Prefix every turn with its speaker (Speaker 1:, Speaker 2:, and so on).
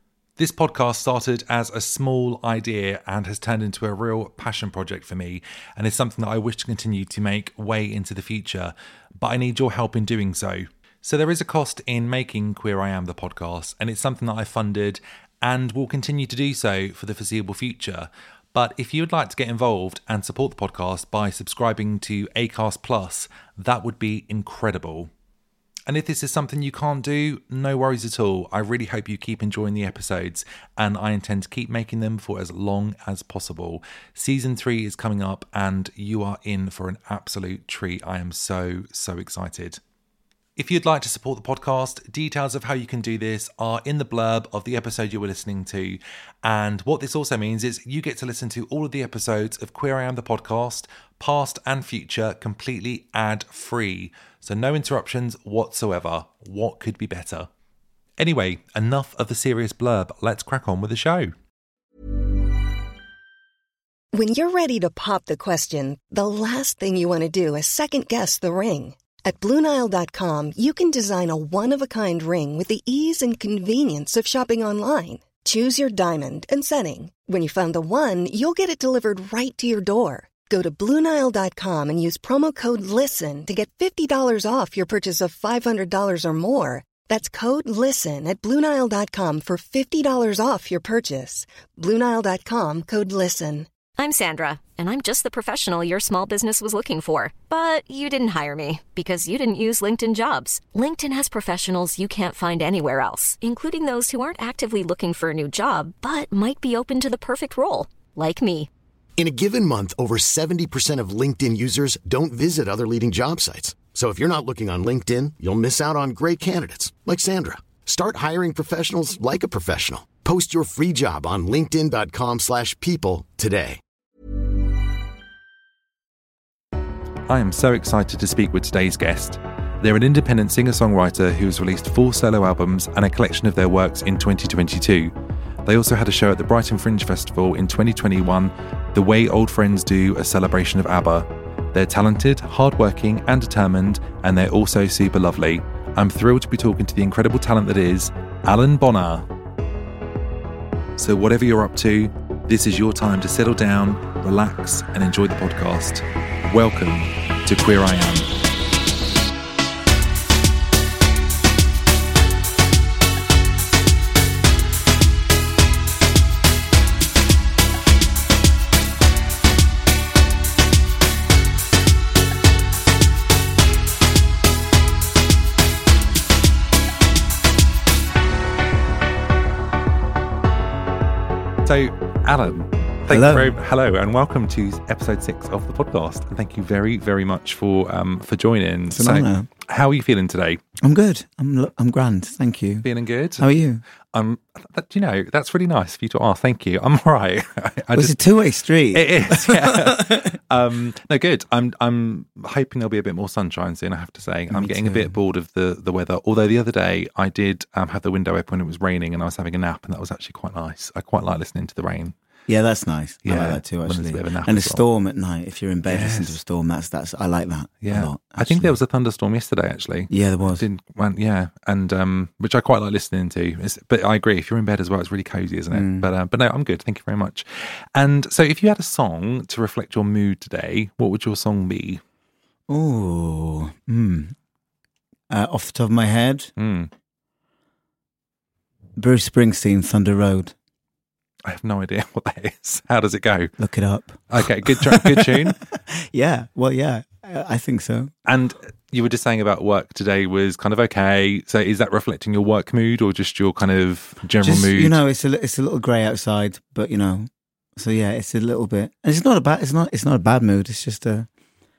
Speaker 1: This podcast started as a small idea and has turned into a real passion project for me, and is something that I wish to continue to make way into the future, but I need your help in doing so. So, there is a cost in making Queer I Am the podcast, and it's something that I funded and will continue to do so for the foreseeable future. But if you would like to get involved and support the podcast by subscribing to Acast Plus, that would be incredible. And if this is something you can't do, no worries at all. I really hope you keep enjoying the episodes, and I intend to keep making them for as long as possible. Season three is coming up, and you are in for an absolute treat. I am so, so excited. If you'd like to support the podcast, details of how you can do this are in the blurb of the episode you were listening to. And what this also means is you get to listen to all of the episodes of Queer I Am the podcast, past and future, completely ad free. So no interruptions whatsoever. What could be better? Anyway, enough of the serious blurb. Let's crack on with the show.
Speaker 2: When you're ready to pop the question, the last thing you want to do is second guess the ring. At Bluenile.com, you can design a one of a kind ring with the ease and convenience of shopping online. Choose your diamond and setting. When you find the one, you'll get it delivered right to your door. Go to Bluenile.com and use promo code LISTEN to get $50 off your purchase of $500 or more. That's code LISTEN at Bluenile.com for $50 off your purchase. Bluenile.com code LISTEN.
Speaker 3: I'm Sandra, and I'm just the professional your small business was looking for. But you didn't hire me because you didn't use LinkedIn jobs. LinkedIn has professionals you can't find anywhere else, including those who aren't actively looking for a new job but might be open to the perfect role, like me.
Speaker 4: In a given month, over 70% of LinkedIn users don't visit other leading job sites. So if you're not looking on LinkedIn, you'll miss out on great candidates like Sandra. Start hiring professionals like a professional. Post your free job on linkedin.com/people today.
Speaker 1: I am so excited to speak with today's guest. They're an independent singer songwriter who has released four solo albums and a collection of their works in 2022. They also had a show at the Brighton Fringe Festival in 2021, The Way Old Friends Do, a celebration of ABBA. They're talented, hardworking, and determined, and they're also super lovely. I'm thrilled to be talking to the incredible talent that is Alan Bonner. So, whatever you're up to, this is your time to settle down, relax, and enjoy the podcast. Welcome to Queer I Am. So, Alan, thank
Speaker 5: Hello.
Speaker 1: you very hello and welcome to episode six of the podcast. And thank you very, very much for um for joining.
Speaker 5: It's an honour.
Speaker 1: how are you feeling today?
Speaker 5: I'm good. I'm I'm grand. Thank you.
Speaker 1: Feeling good?
Speaker 5: How are you?
Speaker 1: Um, that, you know, that's really nice for you to ask. Thank you. I'm all right. I, I
Speaker 5: Well, it's a two way street.
Speaker 1: It is. Yeah. um, no, good. I'm I'm hoping there'll be a bit more sunshine soon. I have to say, I'm
Speaker 5: Me
Speaker 1: getting a bit bored of the the weather. Although the other day I did um, have the window open when it was raining, and I was having a nap, and that was actually quite nice. I quite like listening to the rain.
Speaker 5: Yeah, that's nice. I
Speaker 1: Yeah,
Speaker 5: like that too. Actually,
Speaker 1: a nap
Speaker 5: and a storm at night. If you're in bed, listening to a storm. That's that's. I like that.
Speaker 1: Yeah,
Speaker 5: a lot,
Speaker 1: I think there was a thunderstorm yesterday actually.
Speaker 5: Yeah, there was.
Speaker 1: Didn't well, yeah, and um, which I quite like listening to. It's, but I agree, if you're in bed as well, it's really cozy, isn't it?
Speaker 5: Mm.
Speaker 1: But uh, but no, I'm good. Thank you very much. And so, if you had a song to reflect your mood today, what would your song be?
Speaker 5: Oh, hmm. Uh, off the top of my head,
Speaker 1: Mm,
Speaker 5: Bruce Springsteen, Thunder Road.
Speaker 1: I have no idea what that is. How does it go?
Speaker 5: Look it up.
Speaker 1: Okay, good, tr- good tune.
Speaker 5: Yeah. Well, yeah. I think so.
Speaker 1: And you were just saying about work today was kind of okay. So is that reflecting your work mood or just your kind of general
Speaker 5: Just,
Speaker 1: mood?
Speaker 5: You know, it's a it's a little grey outside, but you know, so yeah, it's a little bit. And it's not a bad. It's not. It's not a bad mood. It's just a.